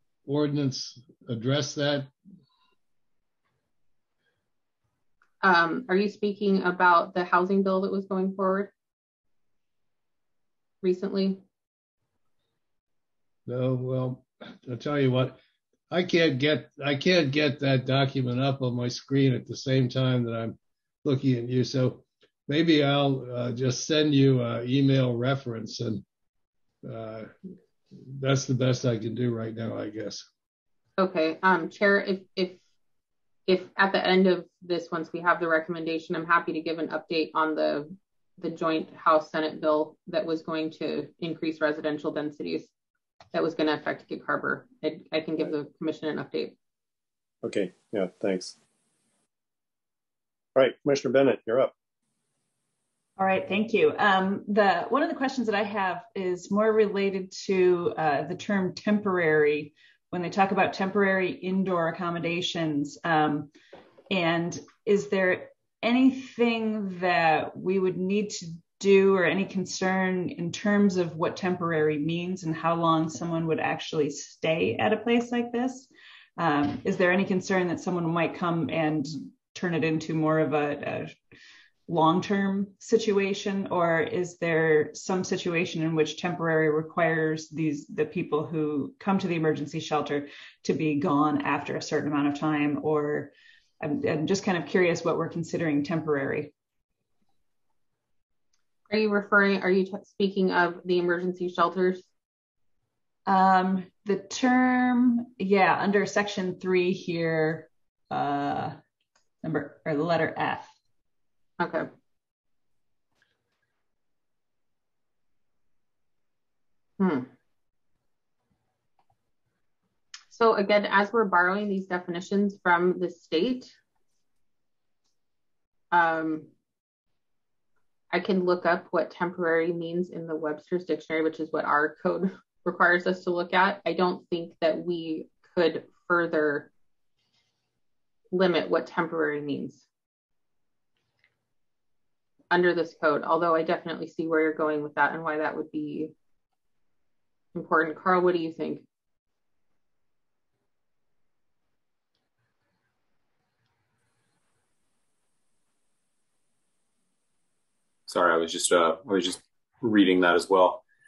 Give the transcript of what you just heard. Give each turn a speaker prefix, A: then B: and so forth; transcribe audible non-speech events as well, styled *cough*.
A: ordinance address that?
B: Um, are you speaking about the housing bill that was going forward recently?
A: No, well, I'll tell you what, I can't get I can't get that document up on my screen at the same time that I'm looking at you. So maybe I'll uh, just send you an email reference, and uh, that's the best I can do right now, I guess.
B: Okay, um, Chair, if if if at the end of this, once we have the recommendation, I'm happy to give an update on the the joint House Senate bill that was going to increase residential densities that was going to affect Gig Harbor. I, I can give the commission an update.
C: Okay, yeah, thanks. All right, Commissioner Bennett, you're up.
D: All right, thank you. Um, the one of the questions that I have is more related to uh, the term temporary when they talk about temporary indoor accommodations. Um, and is there anything that we would need to do or any concern in terms of what temporary means and how long someone would actually stay at a place like this? Um, is there any concern that someone might come and turn it into more of a, a long-term situation or is there some situation in which temporary requires these the people who come to the emergency shelter to be gone after a certain amount of time or I'm, I'm just kind of curious what we're considering temporary
B: are you referring, are you speaking of the emergency shelters?
D: Um, the term, yeah, under section three here, uh, number or the letter F.
B: Okay. Hmm. So again, as we're borrowing these definitions from the state, um, I can look up what temporary means in the Webster's dictionary, which is what our code *laughs* requires us to look at. I don't think that we could further limit what temporary means under this code, although I definitely see where you're going with that and why that would be important. Carl, what do you think?
E: Sorry, I was just uh, I was just reading that as well.